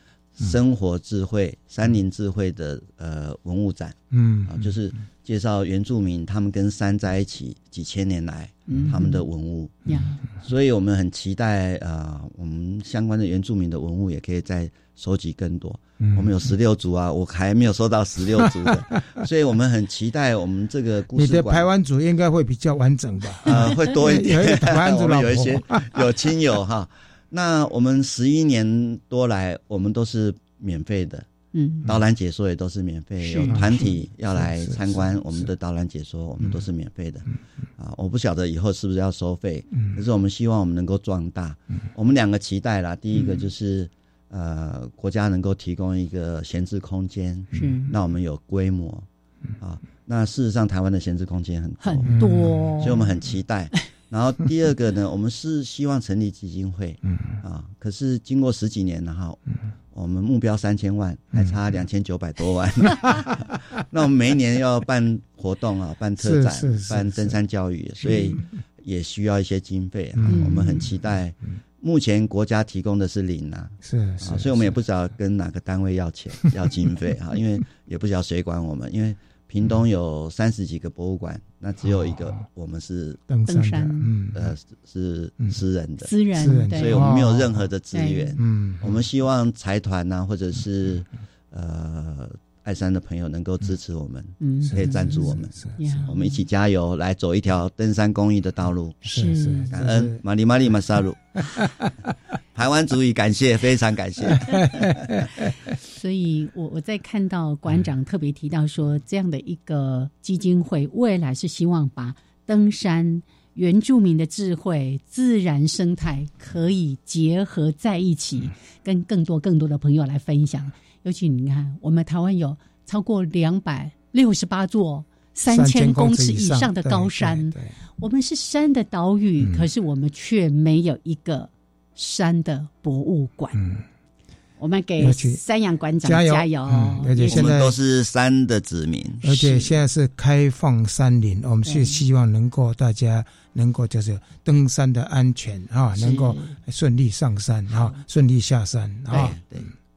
生活智慧、山林智慧的呃文物展。嗯，啊，就是介绍原住民他们跟山在一起几千年来他们的文物。所以我们很期待啊，我们相关的原住民的文物也可以再收集更多。我们有十六组啊，我还没有收到十六组的，所以我们很期待我们这个故事。你的台湾组应该会比较完整吧？呃，会多一点。台湾组 有一些有亲友哈。那我们十一年多来，我们都是免费的，嗯，导览解说也都是免费。有团体要来参观我们的导览解说，我们都是免费的。啊，我不晓得以后是不是要收费，可是我们希望我们能够壮大。我们两个期待啦，第一个就是。呃，国家能够提供一个闲置空间，是那我们有规模啊。那事实上，台湾的闲置空间很很多，所以我们很期待。然后第二个呢，我们是希望成立基金会，啊，可是经过十几年了哈，我们目标三千万，还差两千九百多万。那我们每一年要办活动啊，办特展，办登山教育，所以也需要一些经费啊。我们很期待。目前国家提供的是零啊，是啊，所以我们也不知道跟哪个单位要钱要经费啊，因为也不知道谁管我们，因为屏东有三十几个博物馆，那只有一个我们是登山，嗯，呃是私人的，私人，所以我们没有任何的资源，嗯，我们希望财团呢，或者是呃。泰山的朋友能够支持我们，嗯，可以赞助我们，是，我们一起加油，来走一条登山公益的道路。是是，感恩玛丽玛丽玛萨鲁，台湾足以感谢，非常感谢。所以，我我在看到馆长特别提到说，这样的一个基金会，未来是希望把登山原住民的智慧、自然生态可以结合在一起，跟更多更多的朋友来分享。尤其你看，我们台湾有超过两百六十八座三千公尺以上的高山，我们是山的岛屿，可是我们却没有一个山的博物馆。我们给山阳馆长加油！而且现在都是山的子民，而且现在是开放山林，我们是希望能够大家能够就是登山的安全啊，能够顺利上山啊，顺利下山啊。对。